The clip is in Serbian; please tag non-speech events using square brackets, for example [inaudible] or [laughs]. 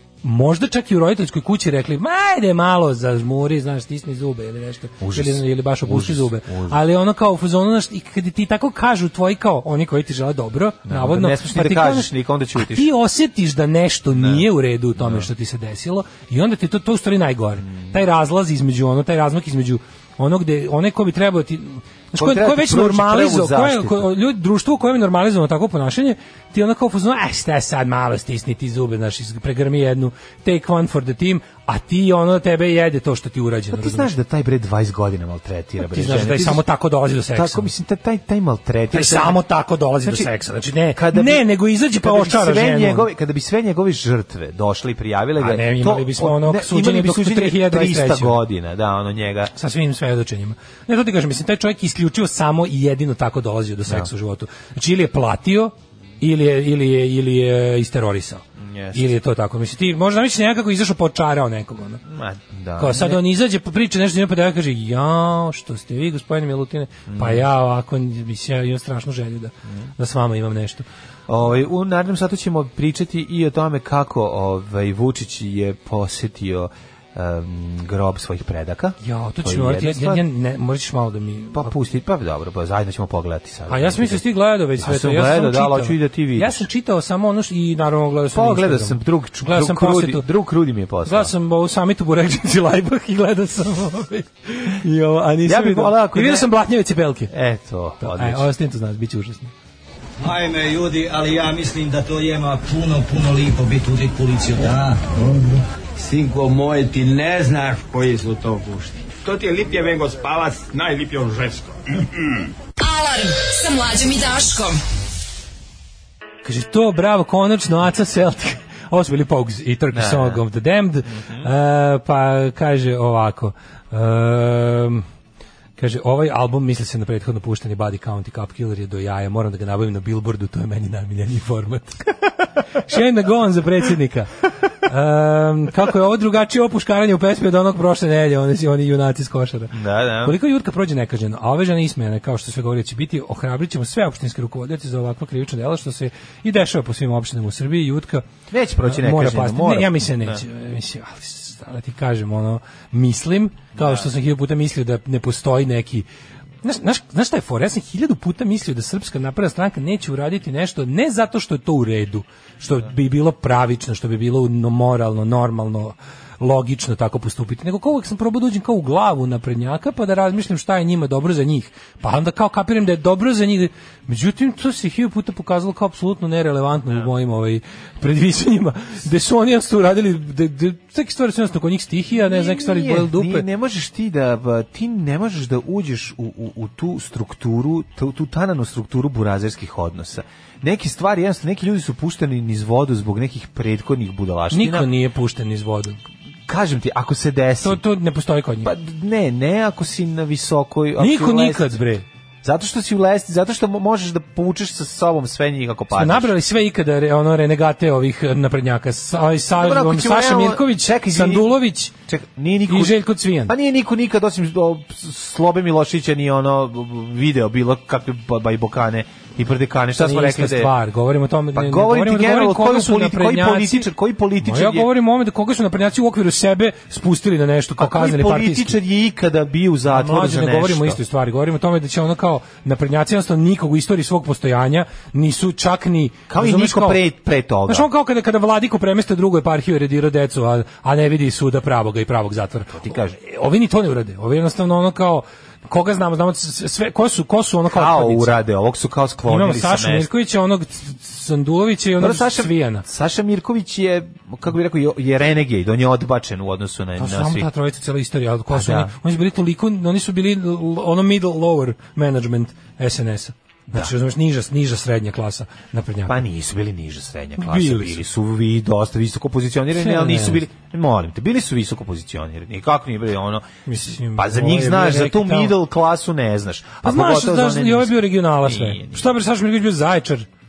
možda čak i u roditeljskoj kući rekli, ma ajde malo zažmuri, znaš, stisni zube ili nešto, Užas. ili, ili baš opušti Užas, zube. užas. Ali ono kao u fazonu, znaš, i kada ti tako kažu tvoji kao, oni koji ti žele dobro, navodno, pa ne smeš ni Pa da ti kao, kažeš znaš, nikom, onda a ćutiš. ti osjetiš da nešto nije u redu u tome što ti se desilo i onda ti to to je u stvari najgore. Taj razlaz između ono, taj razmak između onog gde onaj ko bi trebao ti Znaš, Ko ko, bi trebao ko je ti već pružiti normalizovao, prvu ko je, zaštitu. ko- ljudi, društvo u kojem je normalizovano takvo ponašanje, ti ono kao fuzon, e šta sad malo stisni ti zube, znaš, iz- pregrmi jednu, take one for the team, a ti ono tebe jede to što ti je urađeno. Pa ti razumeš? znaš da taj bre 20 godina maltretira bre. Pa Ti znaš žene. da je Ti samo znaš- tako dolazi do seksa. Tako mislim taj taj taj maltretira. Taj samo tako dolazi do seksa. Znači, ne, ne, nego izađe pa kada bi očara sve ženu. Njegove, kada bi sve njegove žrtve došle i prijavile ga, A ne, to- imali bismo o- ono ne, suđenje imali bi dok do suđenje 3023. 300 godina, da, ono njega. sa svim svedočenjima. Ne, to ti kažem, mislim, taj čovjek isključivo samo i jedino tako dolazio do seksa u životu. Znači, ili je platio, ili je, ili je, ili je isterorisao. Jeste. Ili je to tako. Mislim, ti možda misliš nekako izašao počarao nekom, ono. Ma, da. Kao sad on izađe, pa priča nešto njima, pa da kaže, jao, što ste vi, gospodine Milutine, pa Mm. ja ovako, mislim, ja imam strašnu želju da, da s vama imam nešto. Ovaj u narednom satu ćemo pričati i o tome kako ovaj Vučić je posetio em, grob svojih predaka. Jao, to ćeš je morati, jedna ja, stvar. ja, ne, morat ćeš malo da mi... Pa pusti, pa dobro, pa zajedno ćemo pogledati sad. A ja sam mislio da si ti gledao već sve Ja to. sam Ja sam gledao, da, čitao. ali hoću i da ti vidiš. Ja sam čitao samo ono što, i naravno gledao sam na Pogledao sam Instagramu. drug, ču- Gledao drug, sam krudi, posetu. drug krudi mi je poslao. Gledao sam ovu samitu Burekđić i Lajbah i gledao sam ovaj. I ovo, a nisam Ja bih vidio. volao ako I vidio ne- sam blatnjeve cipelke. Eto, Aj, odlično. ovo s tim to znaš, bit će užasno. Ajme ljudi, ali ja mislim da to jema puno, puno lipo biti udit policiju. Da, Sinko moj, ti ne znaš koji su to gušti. To ti je lipje vengo spavac, najlipje on žensko. Alarm sa mlađom i Daškom. Kaže, to, bravo, konačno, Aca Celtic. Ovo su bili Pogues i Turkish Song of the Damned. Mhm. E, pa kaže ovako. em, kaže, ovaj album, misli se na prethodno pušteni Body Count i Cup Killer je do jaja. Moram da ga nabavim na Billboardu, to je meni najmiljeniji [laughs] format. Shane Gon za predsjednika. Em, kako je ovo drugačije opuškaranje u pesmi od onog prošle nelje, oni, oni junaci s košara. Da, da. Koliko Jurka prođe nekažnjeno, a ove žene ismene, kao što se govori, će biti, ohrabrit ćemo sve opštinske rukovodioce za ovakva krivična dela, što se i dešava po svim opštinama u Srbiji. Jutka Neće proći a, mora nekažnjeno, pasti. mora. Ne, ja mislim da neće. e, Mislim, ali stvarno ti kažem, ono, mislim, kao što sam hiljadu puta mislio da ne postoji neki Znaš, znaš, znaš šta je for? Ja sam hiljadu puta mislio da Srpska napravna stranka neće uraditi nešto ne zato što je to u redu, što bi bilo pravično, što bi bilo no- moralno, normalno, logično tako postupiti, nego kao uvek sam probao da uđem kao u glavu naprednjaka pa da razmišljam šta je njima dobro za njih. Pa onda kao kapiram da je dobro za njih. Međutim, to se hiljadu puta pokazalo kao apsolutno nerelevantno u mojim ovaj, [laughs] predviđanjima. Gde su oni jednostavno uradili, da, da, neke stvari su jednostavno kod njih stihija, ne znam, neke stvari Nije, bojel dupe. nije, ne možeš ti da ba, ti ne možeš da uđeš u, u, u tu strukturu, tu, tu tananu strukturu burazerskih odnosa. Neke stvari, jednostavno, neki ljudi su pušteni niz vodu zbog nekih prethodnih budalaština. Niko nije pušten iz vodu. Kažem ti, ako se desi... To, to ne postoji kod njih. Pa ne, ne ako si na visokoj... ako si Niko u lestvici. nikad, bre. Zato što si u lesti, zato što mo- možeš da povučeš sa sobom sve njih ako Smo padneš. nabrali sve ikada re- ono renegate ovih eh, naprednjaka. Sa, aj, sa, Dobro, ako ćemo Saša realno- Mirković, Čekaj, izvini. Sandulović Ček, nije niko... i Željko Cvijan. Pa nije niko nikad, osim o, Slobe Milošića, ni ono video bilo kakve ba- bajbokane i prdekane. Šta To smo nije rekli ista da je... stvar, govorimo o tome, Pa ne, ne govorim ti govorimo da generalno, koga koju su politi- koji naprednjaci- političar- koji političar Ma Ja je- govorim o ovome da koga su naprednjaci u okviru sebe spustili na nešto kao A Pa koji kaznili partijski. političar je ikada bio u zatvoru Mlađe, za ne nešto? govorimo o istoj stvari, govorimo o tome da će ono kao naprednjaci jednostavno nikog u istoriji svog postojanja nisu čak ni... Kao i razumeš, niko kao- pre, pre toga. Znaš, on kao kada, kada vladiku premeste u drugu eparhiju i redirao decu, a, a ne vidi suda pravoga i pravog zatvora. ti kažem. O- Ovi ni to ne urade. Ovi jednostavno ono kao koga znamo, znamo s- sve, ko su, ko su ono kao Kao otpadnici? urade ovog su kao Imamo sklonili sa Sašu mesta. Mirkovića, onog C- C- Sandulovića i Prvo, onog Saša, Svijana. Saša Mirković je, kako bih rekao, je- je renegade, on je odbačen u odnosu na, To na su Pa samo svih. ta trojica cijela istorija, ali ko su Pa da. oni? Oni su bili toliko, oni su bili l- ono middle lower management SNS-a. Znači, razumeš, niža, niža srednja klasa naprednjaka. Pa nisu bili niže srednja klasa, Bili bili, su. su vi dosta visoko pozicionirani, Sve ali nisu ne. bili, molim te, bili su visoko pozicionirani. I kako nije bili ono, Mislim, pa za ovo je njih znaš, bio za neki tu tamo- middle klasu ne znaš. Pa A znaš, pogotovo za znaš, one i ovaj niske. bio regionala sve. Nije, Pa nije. Šta bi Saša Mirković bio zaječar?